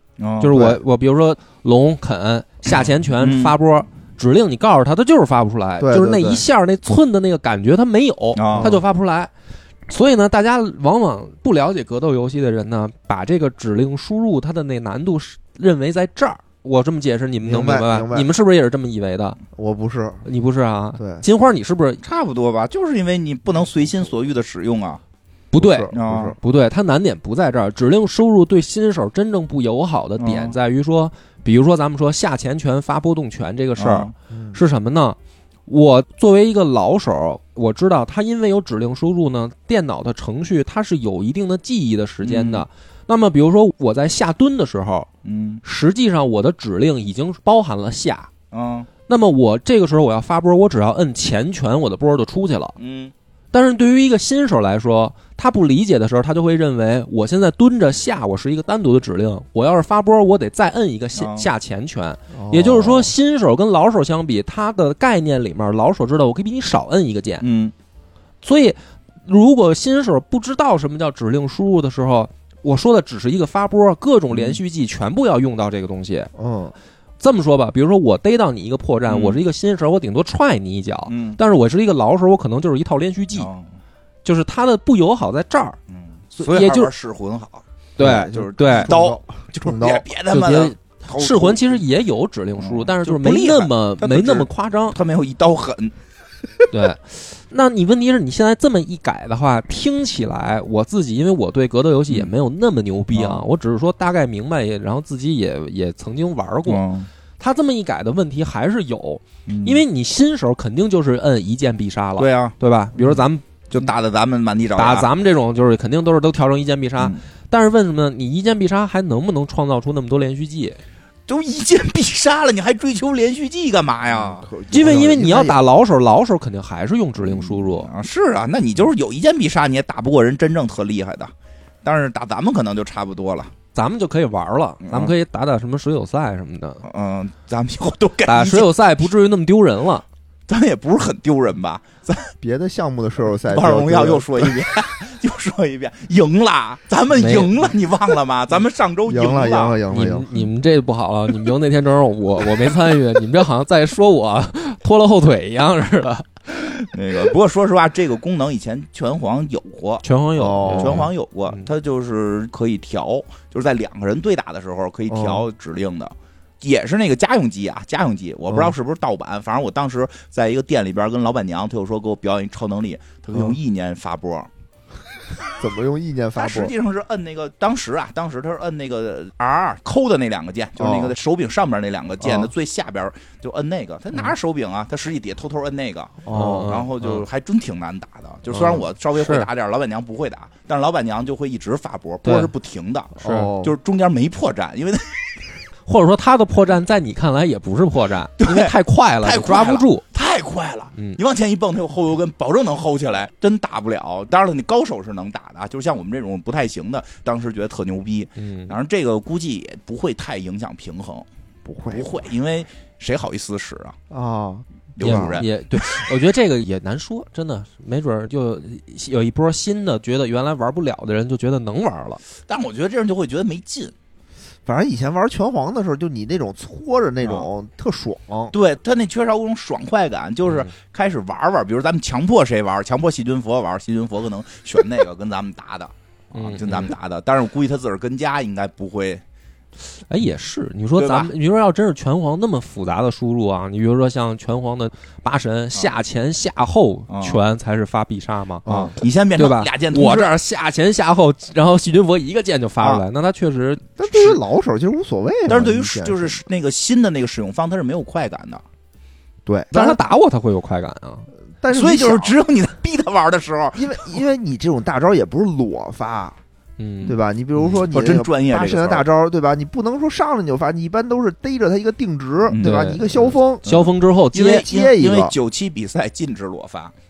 哦嗯就是我我比如说龙啃下前嗯拳发波，指令你告诉他，他就是发不出来，对就是那对哦对一下那寸的那个感觉他没有，啊他就发不出来。所以呢，大家往往不了解格斗游戏的人呢，把这个指令输入它的那难度是认为在这儿。我这么解释，你们能明白白明白你们是不是也是这么以为的？我不是，你不是啊？对金花，你是不是？差不多吧，就是因为你不能随心所欲的使用啊。不对是，不啊是，不对，它难点不在这儿。指令收入对新手真正不友好的点嗯在于说，比如说咱们说下潜权、发波动权这个事儿嗯嗯是什么呢？我作为一个老手，我知道它因为有指令输入呢，电脑的程序它是有一定的记忆的时间的。那么，比如说我在下蹲的时候，嗯实际上我的指令已经包含了下。嗯那么我这个时候我要发波，我只要摁前拳，我的波就出去了。嗯但是对于一个新手来说，他不理解的时候，他就会认为我现在蹲着下，我是一个单独的指令。我要是发波，我得再摁一个下哦下前拳。也就是说，新手跟老手相比，他的概念里面，老手知道我可以比你少摁一个键。嗯所以，如果新手不知道什么叫指令输入的时候，我说的只是一个发波，各种连续技全部要用到这个东西。哦，这么说吧，比如说我逮到你一个破绽，嗯我是一个新手，我顶多踹你一脚；嗯，但是我是一个老手，我可能就是一套连续技。哦就是它的不友好在这儿，嗯，嗯所以所以也还就是噬魂好，对，就是对，刀就是别哎刀别他就妈的别噬魂其实也有指令输入，嗯但是就是就不没厉那害么它没只那是。么夸张他没有一刀狠，对，那你问题是你现在这么一改的话，听起来我自己因为我对格斗游戏也没有那么牛逼啊，嗯我只是说大概明白也，然后自己也也曾经玩过。他这么一改的问题还是有，嗯因为你新手肯定就是摁一键必杀了，对啊，对吧？比如说咱们就打的咱们满地嗯找打牙咱们这种就是肯定都是都调成一键必杀，嗯但是为什么呢？你一键必杀还能不能创造出那么多连续技？嗯都一剑必杀了，你还追求连续技干嘛哎呀？可因为因为你要打老手，老手肯定还是用指令输入。啊，是啊，那你就是有一剑必杀，你也打不过人真正特厉害的，但是打咱们可能就差不多了。咱们就可以玩了，嗯咱们可以打打什么水友赛什么的，嗯，咱们以后 都改打一水剑，友赛不至于那么丢人了。咱们也不是很丢人吧？别的项目的射手赛，王者荣耀又说一 遍，又说一遍，赢了，咱们没赢了，你忘了吗？咱们上周赢了，了赢了赢你了赢们了，你们这不好了，你们赢那天正好我我没参与，你们这好像在说我拖了后腿一样似的。 那个，不过说实话，这个功能以前拳皇有过，拳皇有，哦拳皇有过嗯，它就是可以调，就是在两个人对打的时候可以哦调指令的。也是那个家用机啊，家用机，我不知道嗯是不是盗版，反正我当时在一个店里边跟老板娘，她就说给我表演一超能力，她可以用嗯意念发波，怎么用意念她发实布？际上是摁那个，当时啊，当时她是摁那个 R 抠的那两个键，就是那个哦手柄上边那两个键的哦嗯最下边就摁那个，她拿着手柄啊，她实际底下偷偷摁那个，哦，然后就嗯还真挺难打的，就虽然我稍微会打点儿，老板娘不会打，但是老板娘就会一直发波，对波是不停的，是哦就是中间没破绽，因为嗯或者说他的破绽在你看来也不是破绽，对因为太快了，太你抓快不了住。太快了，嗯你往前一蹦，它有后油跟，保证能吼起来，真打不了。当然了，你高手是能打的啊，就像我们这种不太行的，当时觉得特牛逼。嗯，当然，这个估计也不会太影响平衡，不不会会，因为谁好意思使啊？啊，刘主任，也也对，我觉得这个也难说，真的，没准儿就有一波新的，觉得原来玩不了的人就觉得能玩了。但是我觉得这样就会觉得没劲。反正以前玩拳皇的时候，就你那种搓着那啊种特爽，对他那缺少一种爽快感，就是嗯开始玩玩，比如咱们强迫谁玩，强迫细菌佛玩，细菌佛可能选那个跟咱们 打的，啊嗯，跟咱们打的。但是我估计他自个儿跟家应该不会，哎，也是，你说对吧咱们，你说要真是拳皇那么复杂的输入啊，你比如说像拳皇的八神下前下后啊拳才是发必杀嘛，啊，你先变成对吧俩剑同我时啊这儿下前下后，然后细菌佛一个键就发出来，那他确实但对于老手其实无所谓嘛。但是对于你现在就是那个新的那个使用方，他是没有快感的，对，让但他是打我，他会有快感啊。但是所以你就是想只有你在逼他玩的时候，因为因为你这种大招也不是裸发，嗯，对？吧？你比如说你我嗯这真个专业八这神个的词大儿。招，对吧？你不能说上来你就发，你一般都是逮着他一个定值嗯，对吧？对你一个消风，交锋之后接，因为接因为一因个为九七比赛禁止裸发，